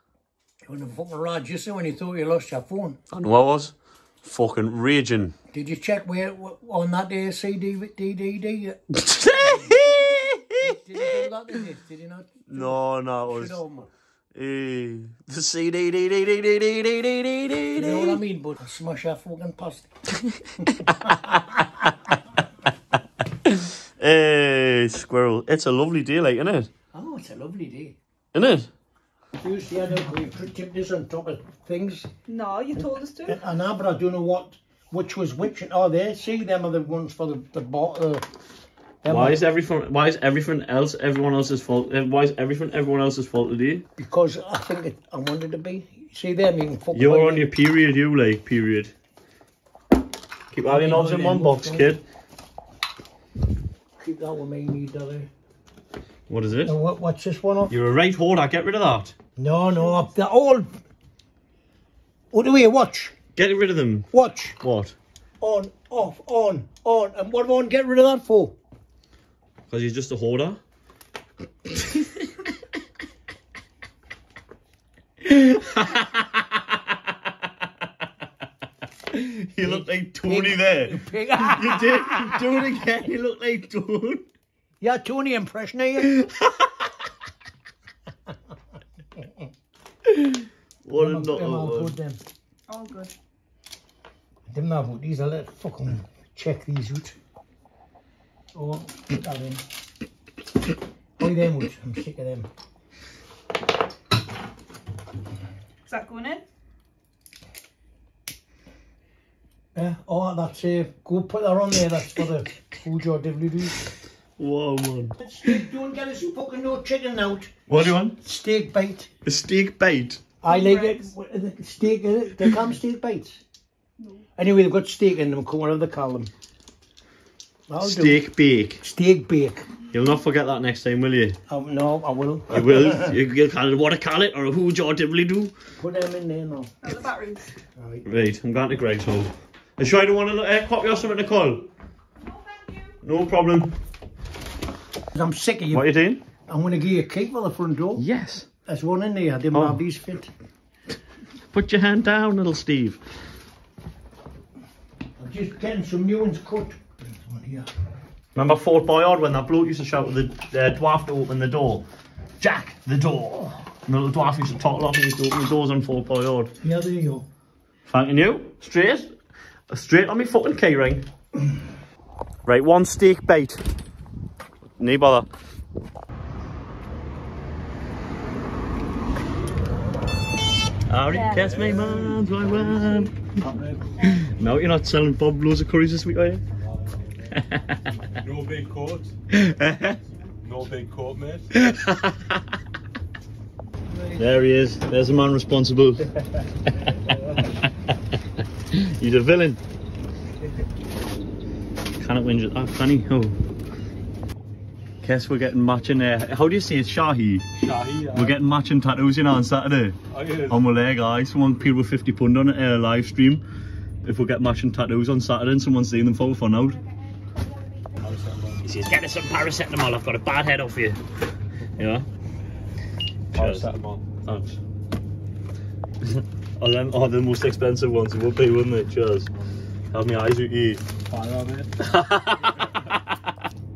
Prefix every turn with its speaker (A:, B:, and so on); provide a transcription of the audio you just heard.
A: were in a fucking rod just when you thought you lost your phone.
B: I know I was. Fucking raging.
A: Did you check where on that day CD DVD? Did you do that? Did you, did you not?
B: no, no, it was.
A: All, man.
B: Eh, the CD. dee, dee, dee, dee, dee, dee, dee, dee, dee,
A: You know what I
B: dee.
A: mean? But smash your fucking past.
B: Hey, squirrel. It's a lovely day, like, isn't it?
A: Oh, it's a lovely day.
B: Isn't it?
A: You see, I don't we could this on top of things.
C: No, you told us to.
A: And now, but I don't know what, which was which. Oh, there. See, them are the ones for the the bot. Uh,
B: Why is everything? Why is everything else everyone else's fault? uh, Why is everything everyone else's fault today?
A: because I think it, I wanted to be. See them, you can
B: You're on
A: it.
B: your period, you like period. Keep all your knobs in one box, kid.
A: Keep that with me, that. eh?
B: What is it?
A: What, what's this one off?
B: You're a right hoarder. Get rid of that.
A: No, no, they're all. What do we watch?
B: Get rid of them.
A: Watch.
B: What?
A: On, off, on, on. And what do I want to get rid of that for?
B: Because you're just a hoarder. you look like Tony there.
A: Pig.
B: You did. Do it again. You look like Tony.
A: yeah, Tony impression, are you?
B: What a
A: Them
B: nut.
A: are- them are
B: that was.
A: good, them.
C: Oh, good.
A: Them are good. These are let fucking check these out. Oh, put that in. Oh, them out. I'm sick of them.
C: Is that going in?
A: Yeah. Oh, that's uh, go put that on there. That's for the food your DVD.
B: Whoa, man.
A: Steak, don't get us fucking no chicken out.
B: What do you want?
A: Steak bite.
B: A steak bite?
A: I like it.
C: Breaks.
A: the Steak. They come steak bites. No. Anyway, they've got steak in them, whatever they call them. I'll do.
B: Steak bake.
A: Steak bake.
B: You'll not forget that next time, will you?
A: Um, no, I will.
B: You will. you, you'll call it what I call it or who your dibbly do.
A: Put them in there now.
C: At the batteries.
A: Right.
B: Right, I'm going to Greggs home. Are you sure you don't want a uh, copy or something, Nicole?
C: Oh, thank you.
B: No problem.
A: I'm sick of you.
B: What are you doing?
A: I'm going to give you a key for the front door.
B: Yes.
A: There's one in there. I didn't
B: Oh.
A: have these fit.
B: Put your hand down, little Steve.
A: I'm just getting some new ones cut. There's one here.
B: Remember Fort Boyard when that bloke used to shout at the uh, dwarf to open the door? Jack, the door. And the little dwarf used to talk a lot and used to open the doors on Fort Boyard.
A: Yeah, there you go.
B: Thanking you. Straight. Straight on me fucking key ring. Right, one steak bait. No bother. Howdy, catch me, man, my man. No, you're not selling Bob loads of curries this week, are you?
D: No big coat. No big coat, mate.
B: There he is. There's a man responsible. He's a villain. Can it win? Oh, can he? Oh. Guess we're getting matching there. How do you say it? Shahi?
D: Shahi,
B: We're getting matching tattoos, you know, on Saturday.
D: Oh, yeah.
B: On my leg, guys. Someone paid with 50 pound on it, uh, live stream. If we get matching tattoos on Saturday and someone's seeing them for fun out. He says, get us some paracetamol, I've got a bad head off you. Yeah. Cheers.
D: Paracetamol.
B: Thanks. oh, them are the most expensive ones, it would be, wouldn't it? Cheers. Have my eyes out you.